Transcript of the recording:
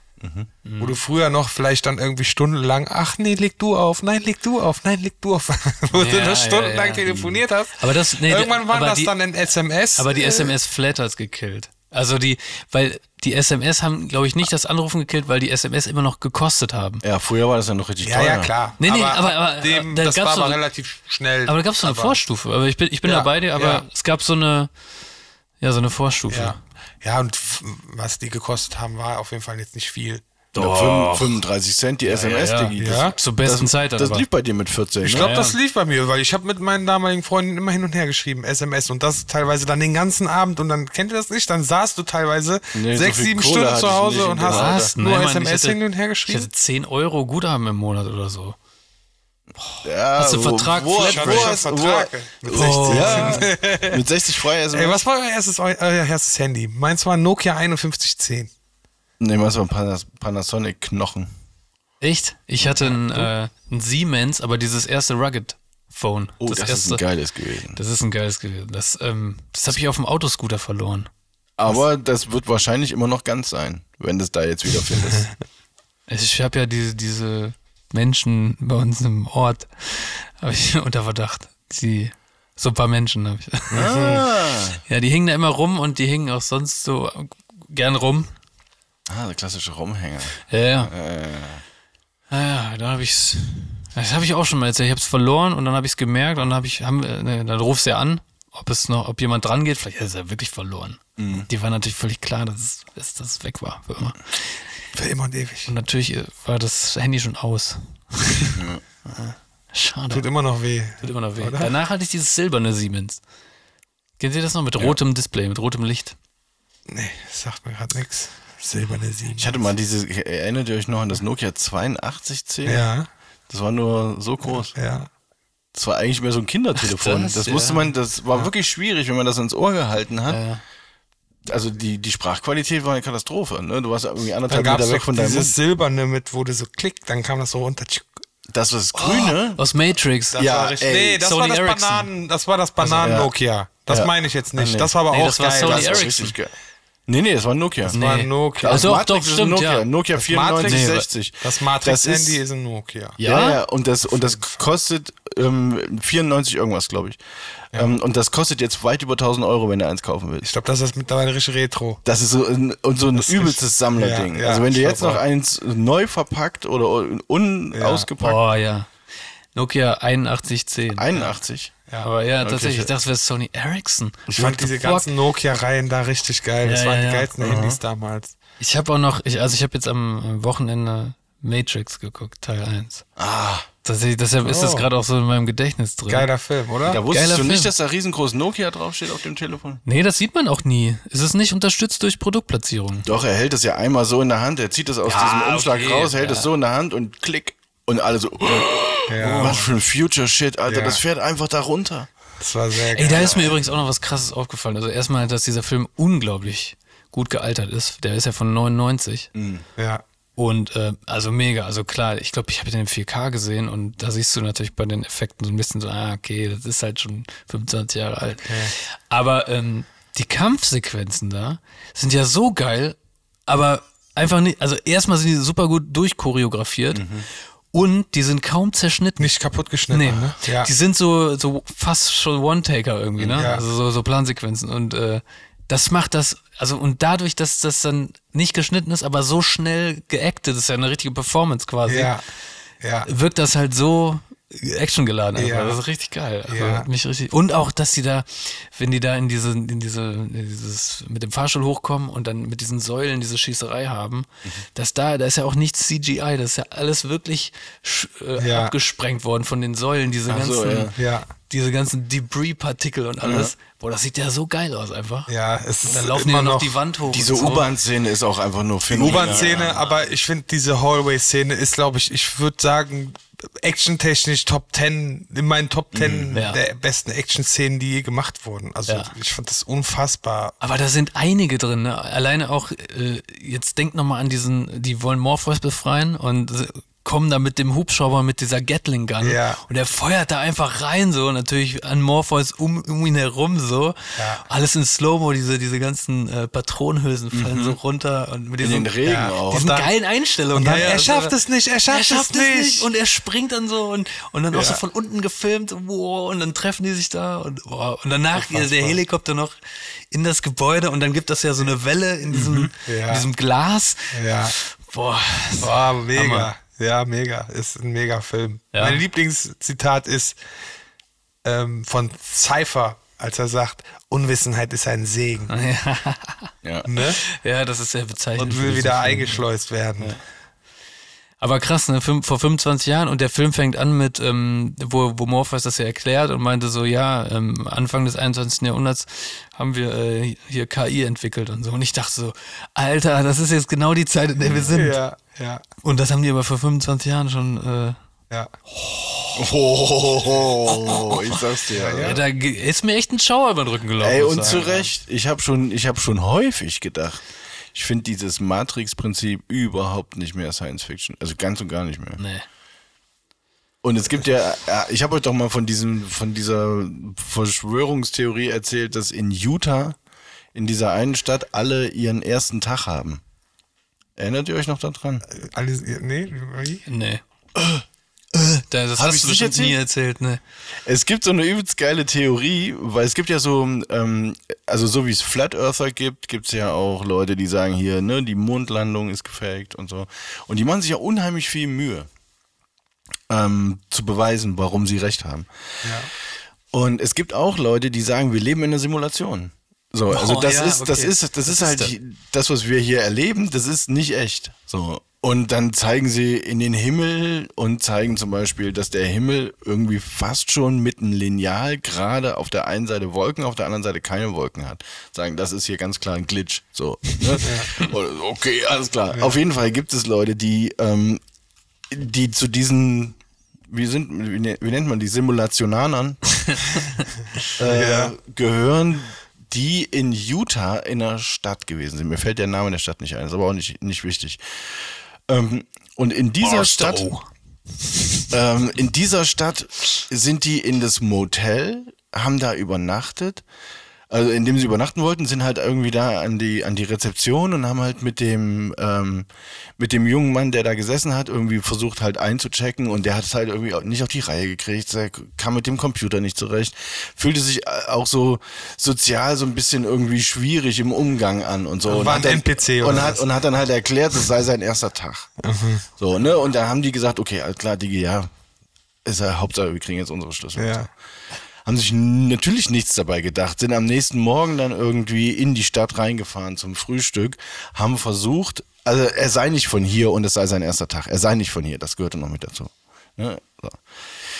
Mhm. Wo du früher noch vielleicht dann irgendwie stundenlang, ach nee, leg du auf, nein, leg du auf, nein, leg du auf, wo du Ja, noch ja, stundenlang ja. telefoniert hast. Aber das- nee, Irgendwann da- war aber das die- dann ein SMS. Aber die äh, SMS Flat hat's gekillt. Also die, weil die SMS haben, glaube ich, nicht das Anrufen gekillt, weil die SMS immer noch gekostet haben. Ja, früher war das ja noch richtig Ja, teuer. ja, klar. Nee, nee, aber- ab aber- dem, da das war gab's aber so- relativ schnell. Aber da gab es so eine Vorstufe. Aber ich bin, ich bin Ja, da bei dir, aber ja. es gab so eine, ja, so eine Vorstufe. Ja. ja, und f- was die gekostet haben, war auf jeden Fall jetzt nicht viel. Doch. 35 Cent die SMS, ja. Digi. Ja. Zur besten Zeit Das, das aber. lief bei dir mit 14. Ich ne? glaube, Ja, das ja. lief bei mir, weil ich habe mit meinen damaligen Freunden immer hin und her geschrieben, SMS und das teilweise dann den ganzen Abend und dann kennt ihr das nicht, dann saßt du teilweise Nee, so sechs, viel sieben Kohle Stunden hatte zu ich Hause nicht und in dem Alter. hast Was? nur Nein, Mann, ich SMS hätte- hin und her Ich geschrieben. hatte 10 Euro Guthaben im Monat oder so. Ja, Hast du Vertrag, wo, wo, Flatrate? wo, hast- Schon wo, Vertrag mit Oh, 16. ja. mit 60 freie SMS. Ey, was war euer erstes, eu- euer erstes Handy? Meins war ein Nokia 5110. Nee, was war ein Panas Panasonic Knochen? Echt? Ich hatte ein, äh, ein Siemens, aber dieses erste Rugged Phone. Oh, das, ist erste, ein geiles gewesen. Das ist ein geiles gewesen. Das, ähm, das habe ich auf dem Autoscooter verloren. Aber das wird wahrscheinlich immer noch ganz sein, wenn du es da jetzt wieder findest. Also ich habe ja diese, diese Menschen bei uns im Ort, habe ich unter Verdacht. Die, so ein paar Menschen habe ich. Ja, die hingen da immer rum und die hingen auch sonst so gern rum. ah, der klassische Rumhänger. Ja, ja. Ah, Ja, ja, dann habe ich's. Das habe ich auch schon mal erzählt. Ich habe es verloren und dann habe ich es gemerkt und dann habe ich, haben, wir- ne, dann rufst du ja an, ob es noch, ob jemand dran geht. Vielleicht ist er wirklich verloren. Die war natürlich völlig klar, dass es, dass das weg war für immer. Für immer und ewig. Und natürlich äh, war das Handy schon aus. Ah, Schade. Tut Tut, immer noch weh. immer noch weh. Oder? Danach hatte ich dieses silberne Siemens. Kennt ihr das noch mit rotem Display, mit rotem Licht? Nee, das sagt mir gerade nichts. Silberne 7. Ich hatte mal dieses, erinnert ihr euch noch an das Nokia 8210? ja, Das war nur so groß. ja. Das war eigentlich mehr so ein Kindertelefon. Ach, das das, musste ja. man, das war wirklich schwierig, wenn man das ans Ohr gehalten hat. Ja. Also die, die Sprachqualität war eine Katastrophe. Ne? Du warst irgendwie anderthalb Dann gab Meter weg es von deinem dieses Mund. silberne mit, wo du so klickst, dann kam das so runter. Tschuk. Das was Grüne. Aus Matrix. Das Ja, war richtig. ey, nee, das Sony war das Ericsson. Also, Bananen, das war das Bananen Nokia. Das Ja. meine ich jetzt nicht. Ah, nee. Das war aber Nee, auch das war geil. Sony das das ist Ericsson. richtig geil. Nee, nee, das war ein Nokia. Das war Nokia. Also doch, Matrix doch, ist ein stimmt, Nokia. ja. Nokia Das Matrix- 9460. Das Das Matrix-Handy ist- ist ein Nokia. Ja. Ja, ja, und das, und das kostet ähm, 94 irgendwas, glaube ich. Ähm, und das kostet jetzt weit über 1000 Euro, wenn du eins kaufen willst. Ich glaube, das ist mittlerweile richtig Retro. Das ist so ein, und so ein übelstes Sammlerding. Ja, ja, also wenn du ich jetzt glaub noch auch. eins neu verpackt oder unausgepackt, Oh ja. Nokia 8110. 81. Aber ja, tatsächlich, ich dachte, das wäre Sony Ericsson. Ich fand diese ganzen Nokia-Reihen da richtig geil. das Ja, waren ja, die ja. geilsten Handys damals. Ich habe auch noch, ich, also ich habe jetzt am Wochenende Matrix geguckt, Teil 1. Ah. Tatsächlich, deshalb ist das Oh. gerade auch so in meinem Gedächtnis drin. Geiler Film, oder? Da wusstest Geiler du nicht, Film. dass da riesengroß Nokia draufsteht auf dem Telefon? Nee, das sieht man auch nie. Es ist nicht unterstützt durch Produktplatzierung. Doch, er hält es ja einmal so in der Hand, er zieht es aus diesem Umschlag okay, raus, hält es so in der Hand und klick. Und alle so, oh, Ja. was für ein Future-Shit, Alter, Ja. das fährt einfach da runter. Das war sehr geil. Ey, da ist mir übrigens auch noch was krasses aufgefallen. Also erstmal, dass dieser Film unglaublich gut gealtert ist. Der ist ja von 99. ja. Und äh, also mega, also klar, ich glaube, ich habe den in 4K gesehen und da siehst du natürlich bei den Effekten so ein bisschen so, ah, okay, das ist halt schon 25 Jahre alt. Aber ähm, die Kampfsequenzen da sind ja so geil, aber einfach nicht, also erstmal sind die super gut durchchoreografiert und die sind kaum zerschnitten. Nicht kaputt geschnitten. Nee, ne? Ja. die sind so, so fast schon One-Taker irgendwie, ne? Ja. Also so, so Plansequenzen. Und äh, das macht das, also und dadurch, dass das dann nicht geschnitten ist, aber so schnell geactet, das ist ja eine richtige Performance quasi, ja. Ja. wirkt das halt so actiongeladen. einfach. Ja. Das ist richtig geil. Also Ja. hat mich richtig. Und auch, dass die da, wenn die da in diese, in diese, in dieses, mit dem Fahrstuhl hochkommen und dann mit diesen Säulen diese Schießerei haben, Mhm. dass da, da ist ja auch nichts CGI, das ist ja alles wirklich sch- äh, Ja. abgesprengt worden von den Säulen, diese ganzen so, ja. Ja. diese ganzen Debris-Partikel und alles. Boah, das sieht ja so geil aus einfach. Ja, es ist Dann laufen die immer dann noch noch die Wand hoch. Diese und so. U-Bahn-Szene ist auch einfach nur Die phänomenal. U-Bahn-Szene, aber ich finde diese Hallway-Szene ist, glaube ich, ich würde sagen, actiontechnisch Top 10, in meinen Top 10 ja. der besten Action-Szenen, die je gemacht wurden. Also Ja. ich fand das unfassbar. Aber da sind einige drin, ne? Alleine auch, äh, jetzt denkt nochmal an diesen, die wollen Morpheus befreien und äh, kommen da mit dem Hubschrauber mit dieser Gatling Gun Ja. und er feuert da einfach rein so und natürlich an Morpheus um, um ihn herum so Ja. alles in Slowmo diese diese ganzen äh, Patronenhülsen fallen Mhm. so runter und mit In diesen, den Regen auch. diesen Und dann- geilen Einstellungen und dann, er das war- schafft es nicht, also er schafft es nicht. und er springt dann so und, und dann auch Ja. so von unten gefilmt wow, und dann treffen die sich da und, wow, und danach geht der Helikopter noch in das Gebäude und dann gibt das ja so eine Welle in diesem, Mhm. Ja. in diesem Glas. Ja. Boah, Boah, mega. Hammer. Ja, mega. Ist ein mega Film. Ja. Mein Lieblingszitat ist ähm, von Cypher, als er sagt, Unwissenheit ist ein Segen. Ja. Ne? Ja, das ist sehr bezeichnend. Und für will diesen wieder Film. eingeschleust werden. Aber krass, ne? Fünf- vor 25 Jahren und der Film fängt an mit, ähm, wo, wo Morpheus das ja erklärt und meinte so, ja, ähm, Anfang des 21. Jahrhunderts haben wir äh, hier KI entwickelt und so. Und ich dachte so, Alter, das ist jetzt genau die Zeit, in der wir sind. Ja, ja, Und das haben die aber vor 25 Jahren schon. Äh, ja. Oh, ich sag's dir. ja. Da ge- ist mir echt ein Schauer über den Rücken gelaufen. Ey, muss und ich zu sagen. Recht. Ich habe schon, ich hab schon häufig gedacht, ich finde dieses Matrix-Prinzip überhaupt nicht mehr Science Fiction. Also ganz und gar nicht mehr. Nee. Und es gibt ja, ja, ich habe euch doch mal von diesem, von dieser Verschwörungstheorie erzählt, dass in Utah, in dieser einen Stadt, alle ihren ersten Tag haben. Erinnert ihr euch noch daran? Alles, nee, wie? Nee. Äh, Das Hab hast ich's du nicht bestimmt nie erzählt, ne? Es gibt so eine übelst geile Theorie, weil es gibt ja so, ähm, also so wie es Flat Earther gibt, gibt es ja auch Leute, die sagen hier, ne, die Mondlandung ist gefaked und so. Und die machen sich ja unheimlich viel Mühe, ähm, zu beweisen, warum sie recht haben. Und es gibt auch Leute, die sagen, wir leben in einer Simulation. So, also Oh, das, ja, ist, das okay. ist, das Das ist, ist halt das. hi- das, was wir hier erleben, das ist nicht echt. So. Und dann zeigen sie in den Himmel und zeigen zum Beispiel, dass der Himmel irgendwie fast schon mit einem Lineal gerade auf der einen Seite Wolken, auf der anderen Seite keine Wolken hat. Sagen, das ist hier ganz klar ein Glitch. So. Ne? Und, okay, alles klar. Auf jeden Fall gibt es Leute, die ähm, die zu diesen, wie, sind, wie, ne- wie nennt man die, Simulationanern äh, gehören, die in Utah in einer Stadt gewesen sind. Mir fällt der Name der Stadt nicht ein, ist aber auch nicht, nicht wichtig. Ähm, und in dieser Stadt, ähm, in dieser Stadt sind die in das Motel, haben da übernachtet. Also indem sie übernachten wollten, sind halt irgendwie da an die an die Rezeption und haben halt mit dem ähm, mit dem jungen Mann, der da gesessen hat, irgendwie versucht halt einzuchecken und der hat es halt irgendwie auch nicht auf die Reihe gekriegt, der kam mit dem Computer nicht zurecht, fühlte sich äh, auch so sozial so ein bisschen irgendwie schwierig im Umgang an und so. Und War hat ein dann, NPC oder und hat was? und hat dann halt erklärt, es sei sein erster Tag. So ne und dann haben die gesagt, okay, alles klar, Digi, ja, ist ja Hauptsache, wir kriegen jetzt unsere Schlüssel. Ja. Haben sich n- natürlich nichts dabei gedacht, sind am nächsten Morgen dann irgendwie in die Stadt reingefahren zum Frühstück, haben versucht, also er sei nicht von hier und es sei sein erster Tag. Er sei nicht von hier, das gehörte noch mit dazu. Ne? So.